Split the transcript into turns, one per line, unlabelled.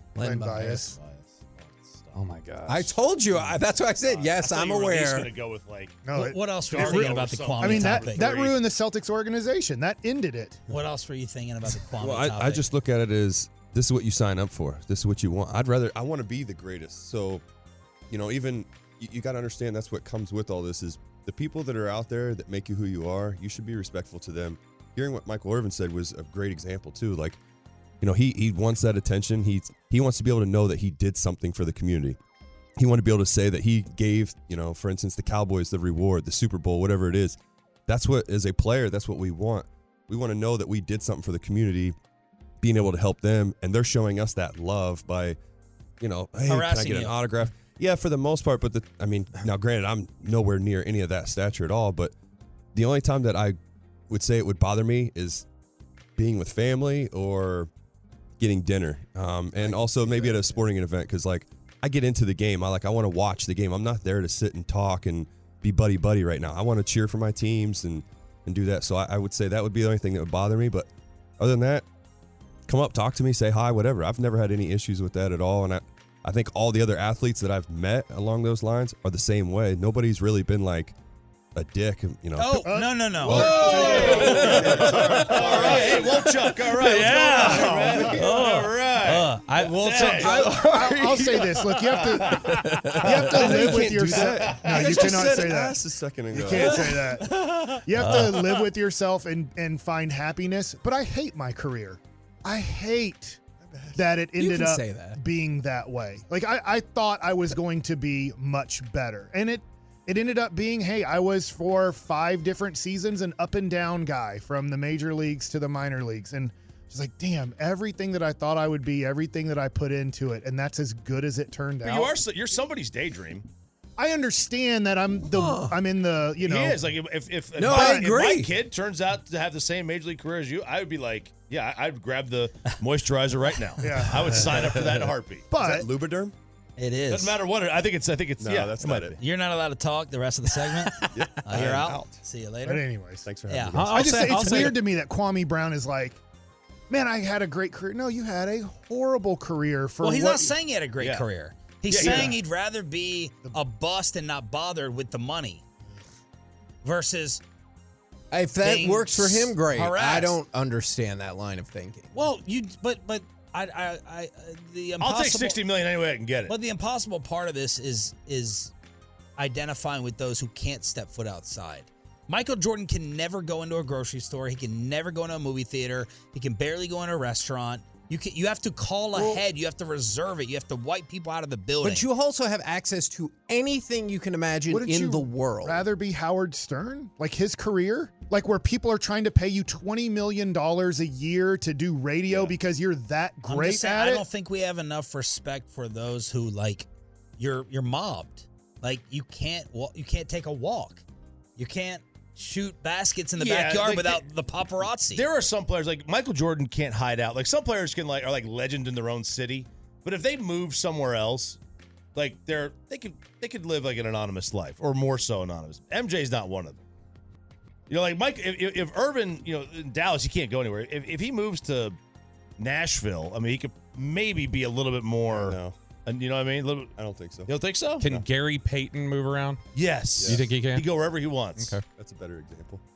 Len
Len
Bias.
Oh my god.
I told you. I, that's what I said uh, yes.
I
I'm
you were at least
aware.
gonna go with like.
No,
What, what else were you thinking about the Kwame
I mean that
topic?
that ruined the Celtics organization. That ended it.
What else were you thinking about the Kwame
Well, I. I just look at it as this is what you sign up for. This is what you want. I'd rather I want to be the greatest. So, you know, even you, you got to understand that's what comes with all this is the people that are out there that make you who you are. You should be respectful to them. Hearing what Michael Irvin said was a great example too. Like, you know, he he wants that attention. He he wants to be able to know that he did something for the community. He wanted to be able to say that he gave, you know, for instance, the Cowboys the reward, the Super Bowl, whatever it is. That's what as a player, that's what we want. We want to know that we did something for the community being able to help them and they're showing us that love by you know hey can i get an
you.
autograph yeah for the most part but the i mean now granted i'm nowhere near any of that stature at all but the only time that i would say it would bother me is being with family or getting dinner um, and also maybe at a sporting event because like i get into the game i like i want to watch the game i'm not there to sit and talk and be buddy buddy right now i want to cheer for my teams and and do that so I, I would say that would be the only thing that would bother me but other than that come up, talk to me, say hi, whatever. I've never had any issues with that at all. And I, I think all the other athletes that I've met along those lines are the same way. Nobody's really been like a dick, you know.
Oh no no no!
all right, hey, Wolchuk. All right,
Yeah.
what's going on, man?
Oh.
all right.
Uh, I will.
Dang.
I, I'll, I'll say this. Look, you have to you have to
I know you
live with yourself. No,
You
you
guys just
cannot
said
say that.
ass a second ago.
You can't say that. You have to live with yourself and and find happiness. But I hate my career. I hate that it ended up
say that.
being that way. Like I, I thought I was going to be much better, and it it ended up being hey I was for five different seasons an up and down guy from the major leagues to the minor leagues, and just like damn everything that I thought I would be, everything that I put into it, and that's as good as it turned
But
out.
you are so- you're somebody's daydream.
I understand that I'm the I'm in the you know
he is like if if, if,
No,
my,
I
if
agree.
my kid turns out to have the same major league career as you, I would be like, yeah, I- I'd grab the moisturizer right now.
Yeah.
I would sign up for that in a heartbeat.
But
Lubriderm?
It is.
Doesn't matter what. It, I think it's. I think it's.
No,
yeah,
that's
it
not it.
be.
You're not allowed to talk the rest of the segment. Uh, you're out.
out.
See you later.
But anyways,
Thanks for
Yeah.
having me.
I'll-
I just
say-
say
I'll
it's weird
that-
to me that Kwame Brown is like, man, I had a great career. No, you had a horrible career for.
Well, he's
what-
not saying he had a great
Yeah.
career. He's
Yeah, yeah.
saying he'd rather be a bust and not bothered with the money versus.
If that works for him, great. I don't understand that line of thinking.
Well, you but but I I, I uh, the impossible,
I'll take sixty million any way I can get it.
But the impossible part of this is is identifying with those who can't step foot outside. Michael Jordan can never go into a grocery store. He can never go into a movie theater. He can barely go in a restaurant. You can you have to call ahead. You have to reserve it. You have to wipe people out of the building.
But you also have access to anything you can imagine
Wouldn't
in
you
the world.
rather be Howard Stern, like his career, like where people are trying to pay you twenty million dollars a year to do radio because you're that great
just saying,
at
I don't think we have enough respect for those who like you're you're mobbed. Like you can't wa- you can't take a walk. You can't shoot baskets in the
Yeah,
backyard
like,
without the paparazzi.
There are some players like Michael Jordan can't hide out. Like some players can like are like legend in their own city, but if they move somewhere else, like they're they could they could live like an anonymous life or more so anonymous. MJ's not one of them. You know, like Mike, if, if if Irvin, you know, in Dallas, he can't go anywhere. If, if he moves to Nashville, I mean, he could maybe be a little bit more.
No.
And you know what I mean? A little,
I don't think so.
you don't think so?
Can Gary Payton move around?
yes.
You think he can?
He go wherever he wants.
Okay.
That's a better example.